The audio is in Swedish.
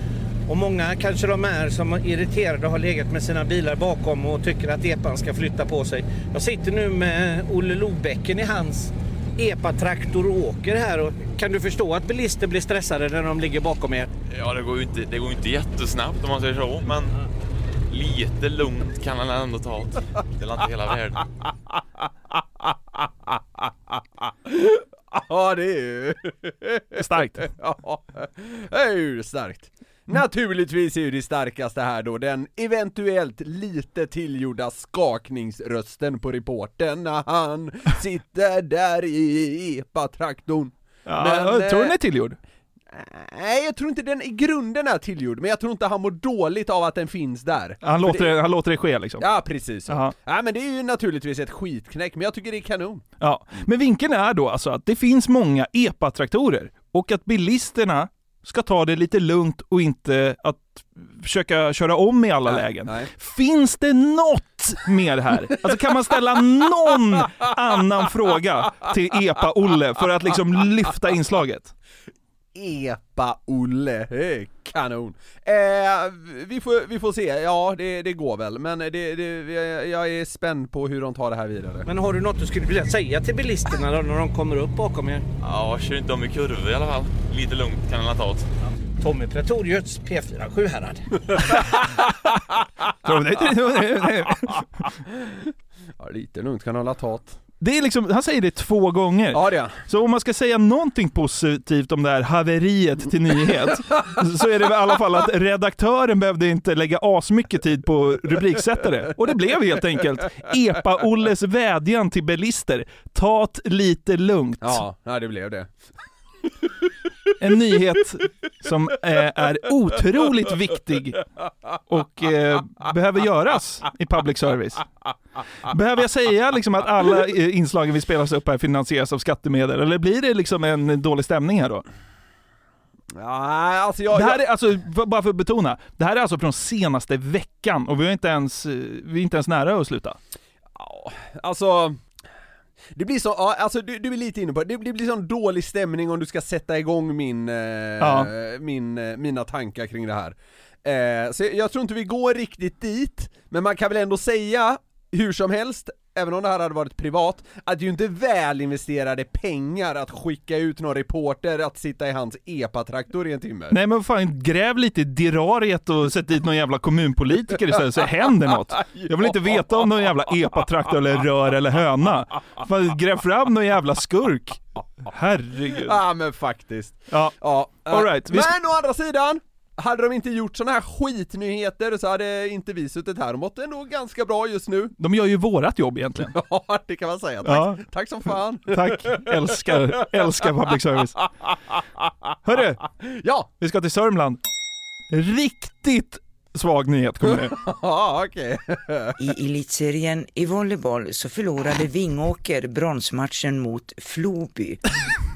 Och många kanske de är som är irriterade har legat med sina bilar bakom och tycker att epan ska flytta på sig. Jag sitter nu med Olle Lobäcken i hans epatraktor och åker här. Och kan du förstå att bilister blir stressade när de ligger bakom er? Ja, det går ju inte, det går ju inte jättesnabbt om man säger så, men lite lugnt kan han ändå ta det. Det är inte hela världen. Ja det är ju... Starkt. ja, det är ju starkt. Naturligtvis är ju det starkaste här då den eventuellt lite tillgjorda skakningsrösten på reportern när han sitter där i epatraktorn. Ja, jag tror den är eh, tillgjord. Nej, jag tror inte den i grunden är tillgjord, men jag tror inte han mår dåligt av att den finns där. Han För låter, det... det... han låter det ske liksom. Ja, precis så. Jaha. Ja, men det är ju naturligtvis ett skitknäck, men jag tycker det är kanon. Ja, men vinkeln är då alltså att det finns många epatraktorer och att bilisterna ska ta det lite lugnt och inte att försöka köra om i alla lägen. Finns det något mer här? Alltså kan man ställa någon annan fråga till Epa-Olle för att liksom lyfta inslaget? Epa-Olle, Eh, kanon! Eh, vi, får, vi får se, ja det, det går väl, men det, det, jag- jag är spänd på hur de tar det här vidare. Men har du något du skulle vilja säga till bilisterna då när de kommer upp bakom er? Ja, kör inte om i kurvor i alla fall. Lite lugnt kan han ta det. Tommy Pretorius, P4 Sjuhärad. Ja, lite lugnt kan hålla tat. Det är liksom, han säger det två gånger. Ja, det så om man ska säga någonting positivt om det här haveriet till nyhet, så är det väl i alla fall att redaktören behövde inte lägga asmycket tid på rubriksättare. Och det blev helt enkelt Epa-Olles vädjan till bilister. Tat lite lugnt. Ja, nej, det blev det. En nyhet som eh, är otroligt viktig och eh, behöver göras i public service. Behöver jag säga liksom att alla eh, inslagen vi spelar upp här finansieras av skattemedel, eller blir det liksom en dålig stämning här då? Nej, alltså jag... Det här jag- är alltså, f- bara för att betona, det här är alltså från senaste veckan och vi är inte ens, eh, vi är inte ens nära att sluta. Alltså, det blir så, ja, alltså du, du är lite inne på det, det blir sån dålig stämning om du ska sätta igång min, eh, Ja. min, eh, mina tankar kring det här. Eh, så jag, jag tror inte vi går riktigt dit, men man kan väl ändå säga, hur som helst, även om det här hade varit privat, att det är ju inte väl investerade pengar att skicka ut någon reporter att sitta i hans epa-traktor i en timme. Nej men vad fan, gräv lite i dirariet och sätt dit någon jävla kommunpolitiker istället så händer något. Jag vill inte veta om någon jävla epatraktor eller rör eller höna. Fan, gräv fram någon jävla skurk. Herregud. Ja men faktiskt. Ja, ja eh, all right. Vi ska- Men å andra sidan, hade de inte gjort såna här skitnyheter så hade inte vi suttit här och mått ändå ganska bra just nu. De gör ju vårat jobb egentligen. Ja, det kan man säga. Tack, Ja. tack som fan. Tack. Älskar- älskar public service. Hörru! Ja! Vi ska till Sörmland. Riktigt svag nyhet kommer det. Ja, okej. I elitserien i volleyboll så förlorade Vingåker bronsmatchen mot Floby.